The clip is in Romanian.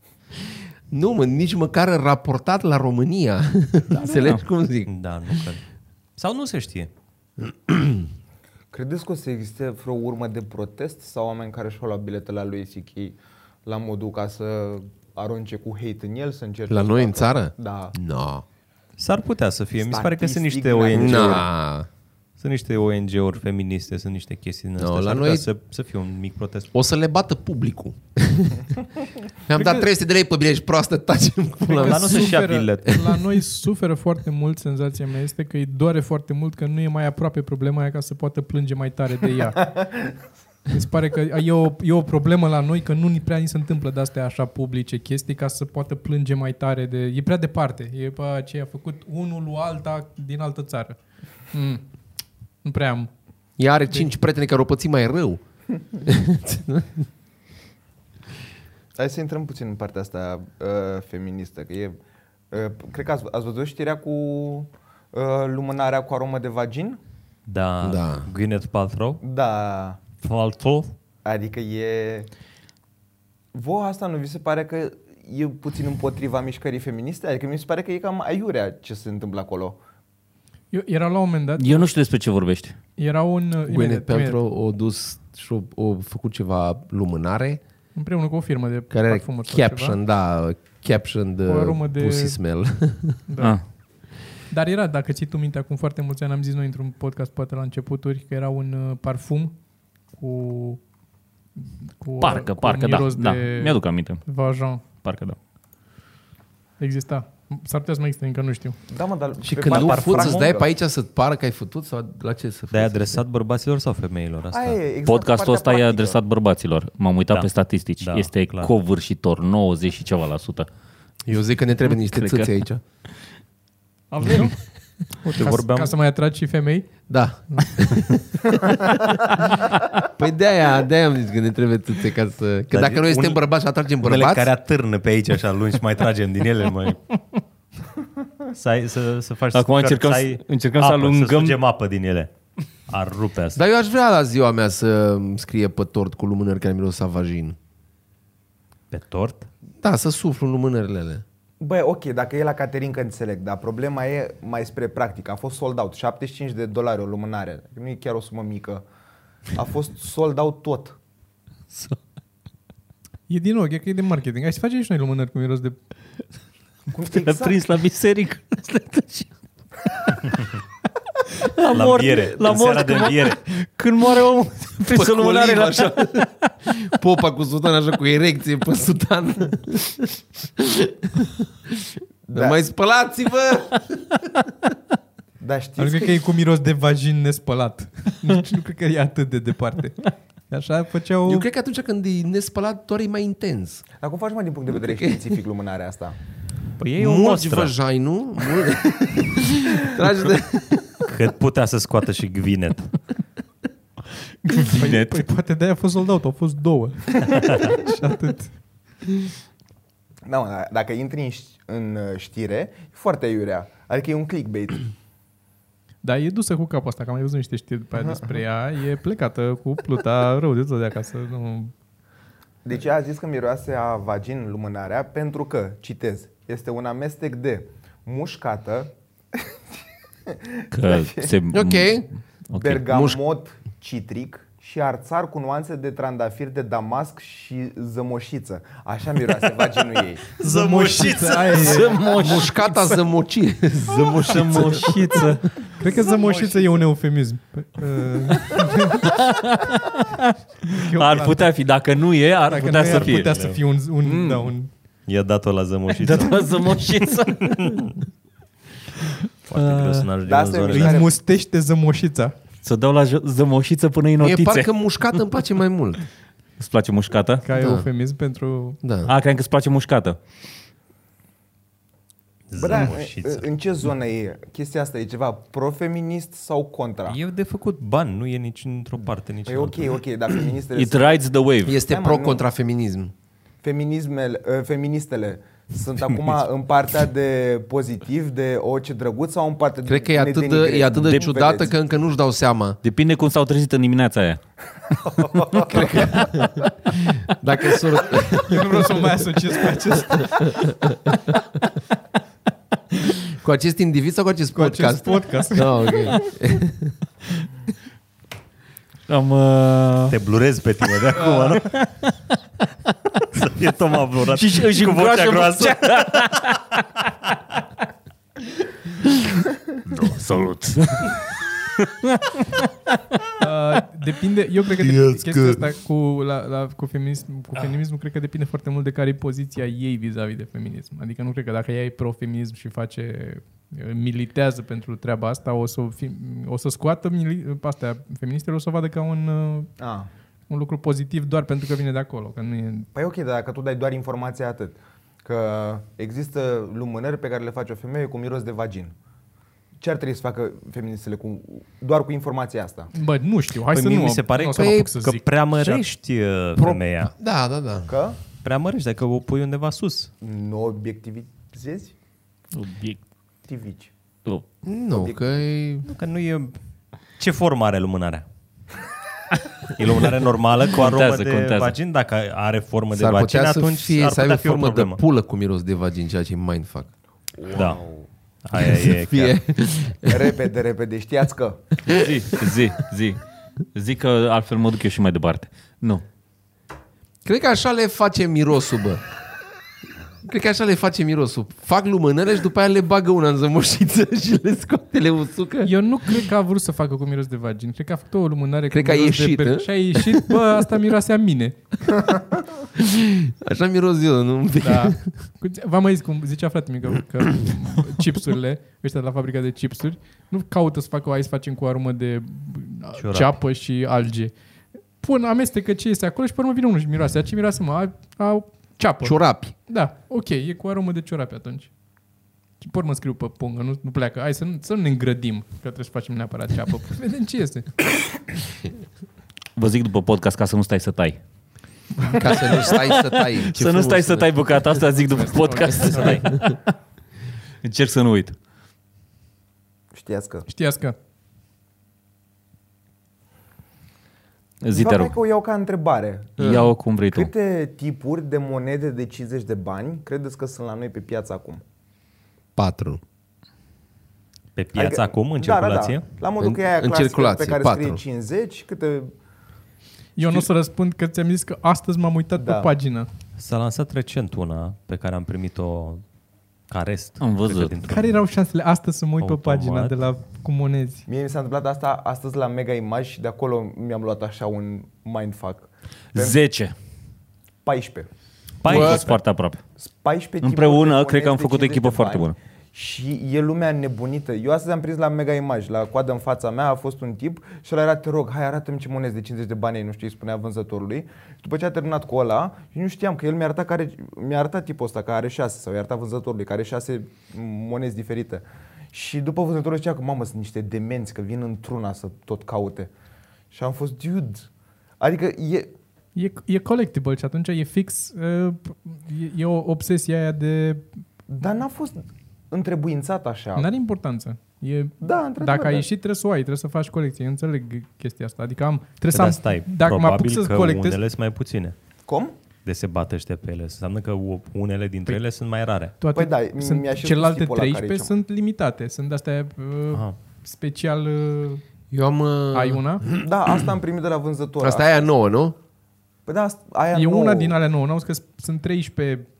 Nu, mă, nici măcar raportat la România. Da, Înțelegi cum zic? Da, nu cred. Sau nu se știe. Credeți că o să existe vreo urmă de protest sau oameni care și-au luat bilete la lui C.K. la modul ca să arunce cu hate în el, să încerce... La să noi în facă- țară? Da. No. S-ar putea să fie. Mi se pare că sunt niște Statistic, ONG-uri. Na. Sunt niște ONG-uri feministe, sunt niște chestii din astea. No, No, la la noi- noi... Să, să fie un mic protest. O să le bată publicul. Le-am dat 300 de lei pe bine, ești proastă, taci în pula mea. Dar nu se-și ia Suferă- bilet. La noi suferă foarte mult, senzația mea este că îi doare foarte mult că nu e mai aproape problema aia ca să poată plânge mai tare de ea. Mi se pare că e o, e o problemă la noi că nu ni prea ni se întâmplă de astea așa publice chestii ca să poată plânge mai tare de... E prea departe. E pe ce a făcut unul lui alta din altă țară. Mm. Nu prea am. Ea are 5 Deci- prieteni care o păți mai rău. Hai să intrăm puțin în partea asta uh, feministă, că e... Uh, cred că ați, ați văzut știrea cu uh, lumânarea cu aromă de vagin? Da. Da. Gwyneth Paltrow. Da. Paltrow. Adică e... Vouă asta nu vi se pare că e puțin împotriva mișcării feministe? Adică mi se pare că e cam aiurea ce se întâmplă acolo. Eu, era la un moment dat, Eu nu știu despre ce vorbești. era un... Gwyneth imediat, imediat, Paltrow o dus și o, o făcut ceva lumânare împreună cu o firmă de care are parfumuri sau ceva. caption, da, caption de O aromă de- pussy smell. Da. Ah. Dar era, dacă ții tu minte, acum foarte mulți ani am zis noi într-un podcast, poate la începuturi, că era un uh, parfum cu... cu uh, Parcă, cu parcă, da, miros da. de Mi-aduc aminte. Vajan. Parcă da. Exista. S-ar putea să mai existe, încă nu știu. Da, mă, dar... Și pe când par- nu par- fuți, îți dai fragmon, pe aici să pară că ai futut sau la ce să De-ai fuți? adresat bărbaților sau femeilor asta? Aia e, exact partea Podcastul ăsta e practică. adresat bărbăților. M-am uitat Da. pe statistici. Da, este clar. covârșitor, 90 și ceva la sută. da. Eu zic că ne trebuie niște Cred că- țâțe aici. Avem. Uite, Ca, vorbeam... vorbeam, ca să mai atragi și femei. Da. păi de-aia, de-aia am zis că ne trebuie țâțe ca să... Că Dar dacă noi unele- suntem bărbați și atragem unele bărbați... care atârnă pe aici așa lungi și mai tragem din ele, mai... Să, ai, să, să faci Acum să- încercăm să să- ai încercăm să apă, alungăm. Să sugem apă din ele. Ar rupe asta. Dar eu aș vrea la ziua mea să îmi scrie pe tort cu lumânări care miros a vajin. Pe tort? Da, să suflu în lumânările alea. Băi, ok, dacă e la Caterin că înțeleg, dar problema e mai spre practică. A fost sold out, 75 de dolari o lumânare. Nu e chiar o sumă mică. A fost sold out tot. E din nou, e că e de marketing. Hai să facem și noi lumânări cu miros de... Cum- Exact. prins la biserică. la, La mort, înviere, la în seara mort, de când, înviere. când moare omul, prins o lumânare la așa. Popa cu sutan așa cu erecție pe sutan. Dar Da. mai spălați-vă! Dar știți Adică că e cu miros de vagin nespălat. Deci nu cred că e atât de departe. Așa făceau... Eu cred că atunci când e nespălat, doar e mai intens. Dar cum faci, mă, din punct de vedere științific lumânarea asta? Păi ei o Mulți mostră. vajainul, mul... tragi de... Cât putea să scoată și gvinet. Păi, păi poate de-aia a fost sold out, au fost două. și atât. Da, mă, dar dacă intri în, ș- în uh, știre, e foarte iurea. Adică e un clickbait. Dar e dusă cu capul asta, că am mai văzut niște știri după aia despre ea. E plecată cu pluta rău de tot de acasă. Nu... Deci ea a zis că miroase a vagin lumânarea pentru că, citez, este un amestec de mușcată, Că se... Ok. okay. ok. bergamot citric și arțar cu nuanțe de trandafir de damasc și zămoșiță. Așa miroase vaginul ei. Zămoșiță! Aia e. Mușcata zămoci. Zămoșiță! Cred că zămoșiță e un eufemism. Pe- uh, Eu, Ar clar, putea fi, dacă nu e, ar dacă putea nu e, să ar fie. Mm. putea să fie un, un, da, un I-a dat-o la Da, zămoșiță. da, zămoșiță. Foarte greu să ne Da, ajungem în asta e zonele mișto. Îi care- mustește zămoșița. Să dau la jo- zămoșiță până în Mie otițe. parcă mușcată îmi place mai mult. Îți place mușcată? Ca da. eufemism pentru... Da. A, cred că îți place mușcată. Bă, da, Zămoșiță. în ce zonă e? Chestia asta e ceva profeminist sau contra? E de făcut bani, nu e nici într-o parte, nici Păi în ok, alta. ok, dar feministele It rides the wave. Este Hai, mă, nu. pro-contra feminism. feminismele, uh, feministele sunt acum în partea de pozitiv, de o ce drăguț sau în partea de Cred că e ne atât de, denigrezi, e atât de nu ciudată vedeți? că încă nu-și dau seama. Depinde cum s-au trezit în dimineața aia. Dacă sur... Eu nu vreau să mă mai asociez cu acest, cu acest individ sau cu acest cu podcast? acest podcast. Da, ok. Am... Uh... Te blurezi pe tine de acum, nu? Să fie Toma blurat Și- și- și cu vocea groajă groasă. Salut! Uh, depinde, eu cred că depinde chestia asta cu, la, la, cu, feminism, cu feminismul, cred că depinde foarte mult de care e poziția ei vis-a-vis de feminism. Adică nu cred că dacă ea e pro-feminism și face uh, militează pentru treaba asta, o să, fi, o să scoată mili, astea, feministele, o să o vadă ca un, uh, Ah. un lucru pozitiv doar pentru că vine de acolo. Că nu e... Păi ok, dar dacă tu dai doar informația atât, că există lumânări pe care le face o femeie cu miros de vagin. Ce ar trebui să facă feministele cu, doar cu informația asta? Bă, nu știu, hai Păi să mie nu, mi se pare nu o să că, mă e- apuc să că zic. prea mărești uh, femeia. Da, da, da. Că Prea mărești, dacă o pui undeva sus. nu obiectivizezi? Obiect. Tivici. Oh. Nu, că e... Nu, Că nu e... Ce formă are lumânarea? E lumânare normală cu aromă Contează, de contează. vagin? Dacă are formă de S-ar vagin, putea să deci atunci fie, ar să aibă putea fi o formă de problemă. pulă cu miros de vagin, ceea ce mind fac. Da. Aia e chiar. Fie. Repede, repede, știați că. Zi, zi, zi. Zic că altfel mă duc eu și mai departe. Nu. Cred că așa le face mirosul, bă. Cred că așa le face mirosul. Fac lumânări și după aia le bagă una în zămoșiță și le scoate, le usucă. Eu nu cred că a vrut să facă cu miros de vagin. Cred că a făcut o lumânare Cred cu că a miros de ieșit, ă? ber- eh? Și a ieșit, bă, asta miroase a mine. Așa miros eu, nu? Da. Cu- V-am mai zis, cum zicea frate mică, că chipsurile, ăștia de la fabrica de chipsuri, nu caută să facă o ice facem cu aromă de Ciorap. ceapă și alge. Pun, amestecă ce este acolo și pe urmă vine unul și miroase. A ce miroase, mă? A, a ceapă. Ciorapi. Da, ok, e cu aromă de ciorapi atunci. Și pe urmă scriu pe pungă, nu, nu pleacă. Hai să nu, să nu ne îngrădim, că trebuie să facem neapărat ceapă. Vedem ce este. Vă zic după podcast ca să nu stai să tai. Ca să nu stai să tai. Ce să nu frumos stai să sună. tai bucata asta, zic după podcast să tai. Încerc să nu uit. Știați că... Știați că Zi, te Vreau rog. că o iau ca întrebare. Ia-o cum vrei tu. Câte tipuri de monede de 50 de bani credeți că sunt la noi pe piață acum? Patru. Pe piața Adică- acum, în Da, da, circulație? Da, La modul În- că e aia în clasică circulație, pe care scrie patru. 50, câte... eu nu o să răspund că ți-am zis că astăzi m-am uitat Da. pe pagină. S-a lansat recent una pe care am primit-o ca rest. Am văzut. cred că, dintr-un- Care erau șansele astăzi să mă uit pe Automat. pagina de la Cumonezi? Mie mi s-a întâmplat asta astăzi la Mega Image și de acolo mi-am luat așa un mindfuck. 10. 14. Pai, Bă, a fost foarte aproape. 14 tipuri Împreună, de cred că am monede de făcut o 50 echipă de foarte bani bună. Și e lumea nebunită. Eu astăzi am prins la Mega Image, la coadă în fața mea, a fost un tip și ăla era, te rog, hai arată-mi ce monezi de 50 de bani, ai", nu știu, îi spunea vânzătorului. Și după ce a terminat cu ăla, eu nu știam că el mi-a arătat, care, mi-a arătat tipul ăsta care are 6 sau i-a arătat vânzătorului care are 6 monezi diferite. Și după vânzătorul zicea că, mamă, sunt niște demenți, că vin într-una să tot caute. Și am fost, dude, adică e, E, e collectible și atunci e fix, uh, e, e o obsesie aia de... Da. dar n-a fost întrebuințat așa. N-are importanță. E, Da, într-adevăr, dacă ai da. ieșit, trebuie să o ai, trebuie să faci colecție. Eu înțeleg chestia asta. Adică am, trebuie să Da, am... stai, dacă mă apuc probabil să că colectez, unele sunt mai puține Cum? de se bată ăștia pe ele. Înseamnă că o- unele dintre Păi- ele sunt mai rare. Toate Păi da, mi-a sunt, și celelalte tipul ăla care e 13 cea mai- sunt limitate. Sunt astea uh, Aha. special... Uh, Eu am... uh, ai una? Da, asta am primit de la vânzător. Asta e aia nouă, nu? Păi da, asta- aia E nouă. una din alea nouă. N-au zis că s- sunt 13...